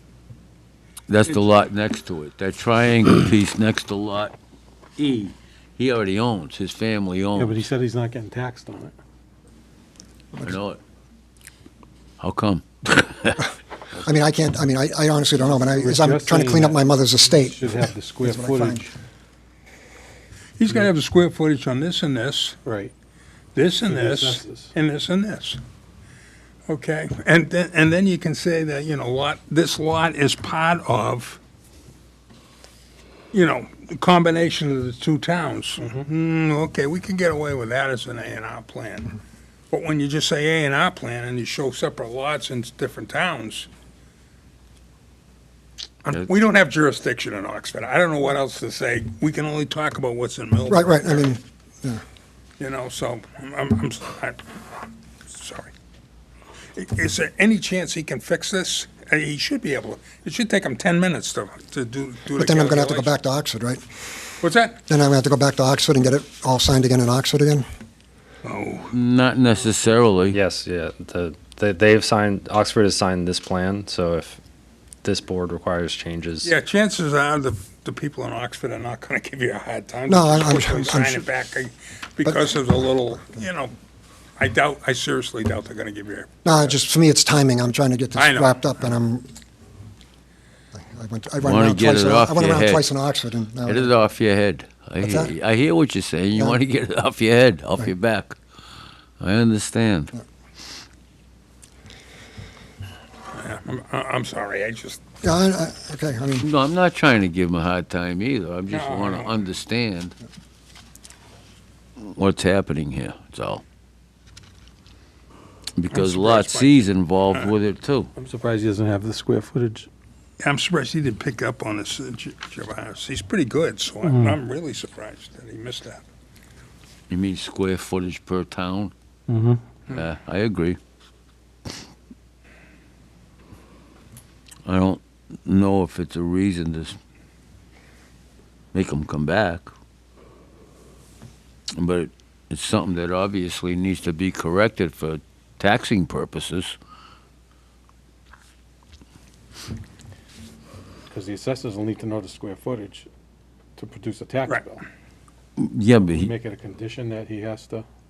That's the lot next to it. That triangle piece next to lot E, he already owns, his family Yeah, but he owns. said he's not getting taxed on it. I know it. How come? I mean, I can't, I mean, I I honestly don't know, but I, as I'm You're trying to clean up saying my mother's He estate. Should have the square That's what I find. footage, he's gotta have the square footage on this and this, right. this and The this, recesses. and this and this. Okay, and then, and then you can say that, you know, lot, this lot is part of, you know, the combination of the two towns. Mm, okay, we can get away with that as an A and R plan. But when you just say A and R plan and you show separate lots in different towns, and we don't have jurisdiction in Oxford. I don't know what else to say. We can only talk about what's in Milford. Right, right, I mean, You know, so I'm, I'm, I'm s- I'm sorry. I- Is there any chance he can fix this? Uh, He should be able, to. it should take him 10 minutes to, to do, do the but then I'm gonna have to go calculation. back to Oxford, right? What's that? Then I'm gonna have to go back to Oxford and get it all signed again in Oxford again? Oh, Not necessarily. Yes, yeah. The, they, they've signed, Oxford has signed this plan, so if this board requires changes. yeah, chances are the, the people in Oxford are not gonna give you a hard time. No, They'll I'm- I'm quickly sure- I'm Sign sure. it back uh, because of the little, you know, I doubt, I seriously doubt they're gonna give you, a- No, just, for me, it's timing, I'm trying to get I this know. wrapped up, and I'm, I went, I went Wanna around get twice, it in- off I went your around head. twice in Oxford, and now, Get it off your head. I What's hear, that? I hear what you're saying. You Yeah. want to get it off your head, off your back. I understand. I'm, I- I'm sorry, I just, yeah, I, I, okay, I mean, No, I'm not trying to give him a hard time either. I just No, want to no. understand what's happening here, that's all. Because Lot surprised by- C's involved with it too. I'm surprised he doesn't have the square footage. I'm surprised he didn't pick up on this, uh, J- Gervais. He's pretty good, so I'm, I'm really surprised that he missed that. You mean square footage per town? Mm-hmm. Yeah, I agree. I don't know if it's a reason to s- make them come back, but it's something that obviously needs to be corrected for taxing purposes. Because the assessors will need to know the square footage to produce a tax Right. bill. Yeah, but We he Make it a condition that he has to,